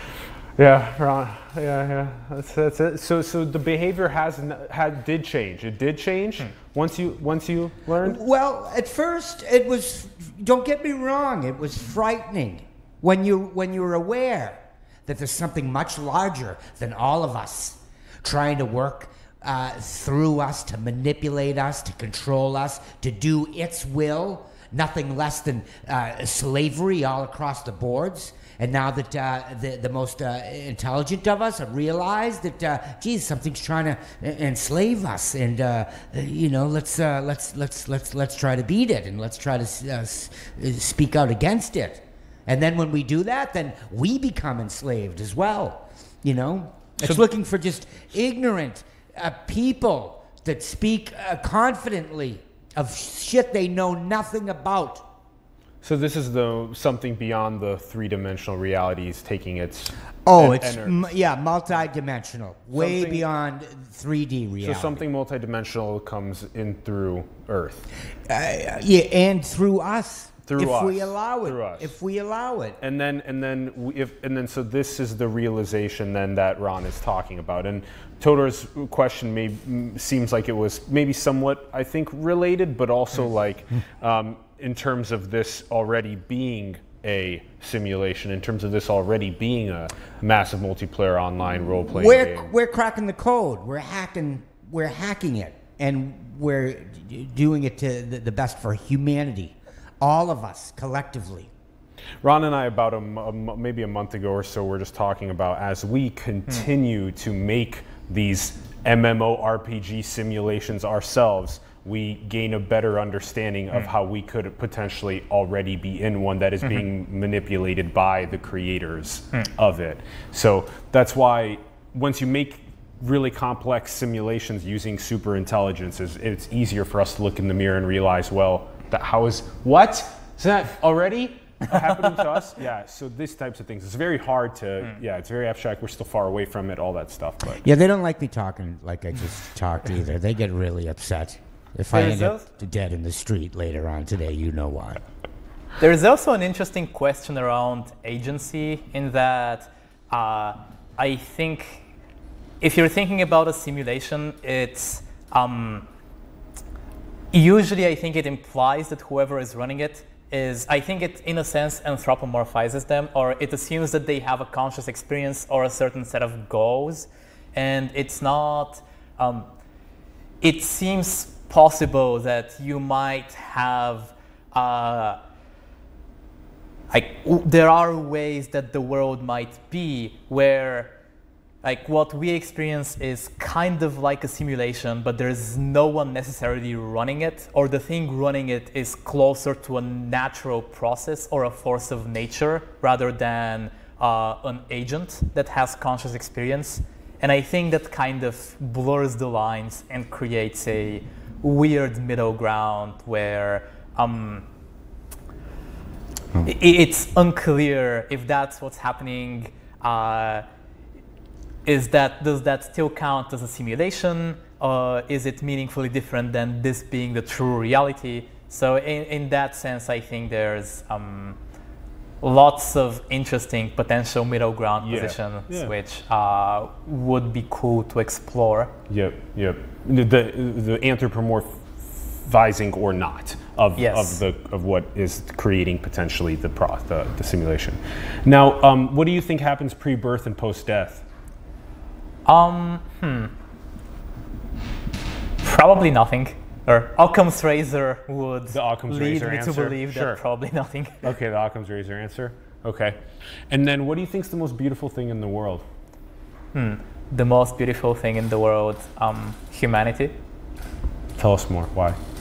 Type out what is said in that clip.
Yeah, Ron. Yeah, yeah. That's, that's it. So, so the behavior has had did change. It did change once you once you learned. Well, at first it was. Don't get me wrong. It was frightening when you when you're aware that there's something much larger than all of us trying to work uh, through us to manipulate us to control us to do its will. Nothing less than uh, slavery all across the boards. And now that uh, the, the most uh, intelligent of us have realized that, uh, geez, something's trying to enslave us, and uh, you know, let's uh, let's let's let's let's try to beat it, and let's try to uh, speak out against it. And then when we do that, then we become enslaved as well. You know, it's so, looking for just ignorant people that speak confidently of shit they know nothing about. So this is the something beyond the three-dimensional realities taking its. Oh, it's m- yeah, multi-dimensional, way something, beyond 3D reality. So something multi-dimensional comes in through Earth. Uh, yeah, and through us. Through if us. we allow it. If we allow it. And then and then if and then so this is the realization then that Ron is talking about. And Todor's question may seems like it was maybe somewhat I think related, but also like. Um, in terms of this already being a simulation, in terms of this already being a massive multiplayer online role playing we're, game. We're cracking the code. We're hacking. We're hacking it, and we're doing it to the, the best for humanity, all of us collectively. Ron and I, about a, a, maybe a month ago or so, were just talking about as we continue hmm. to make these MMORPG simulations ourselves we gain a better understanding of mm. how we could potentially already be in one that is mm-hmm. being manipulated by the creators mm. of it. So that's why once you make really complex simulations using super intelligence, it's easier for us to look in the mirror and realize, well, that how is what is that already happening to us? Yeah. So these types of things, it's very hard to. Mm. Yeah, it's very abstract. We're still far away from it. All that stuff. But yeah, they don't like me talking like I just talked either. They get really upset. If I end up dead in the street later on today, you know why. There is also an interesting question around agency in that uh, I think if you're thinking about a simulation, it's um, usually I think it implies that whoever is running it is, I think it in a sense anthropomorphizes them or it assumes that they have a conscious experience or a certain set of goals. And it's not, um, it seems possible that you might have uh, like there are ways that the world might be where like what we experience is kind of like a simulation but there's no one necessarily running it or the thing running it is closer to a natural process or a force of nature rather than uh, an agent that has conscious experience and i think that kind of blurs the lines and creates a weird middle ground where um, oh. it's unclear if that's what's happening. Uh, is that does that still count as a simulation? Or is it meaningfully different than this being the true reality? So in, in that sense, I think there's um, lots of interesting potential middle ground yeah. positions yeah. which uh, would be cool to explore. Yep, yep. The, the anthropomorphizing or not of, yes. of the of what is creating potentially the pro, the, the simulation. Now, um, what do you think happens pre-birth and post-death? Um, hmm. Probably nothing or Occam's razor would the Occam's lead razor me answer? to believe sure. that probably nothing. okay, the Occam's razor answer. Okay, and then what do you think is the most beautiful thing in the world? Hmm. The most beautiful thing in the world, um, humanity. Tell us more. Why?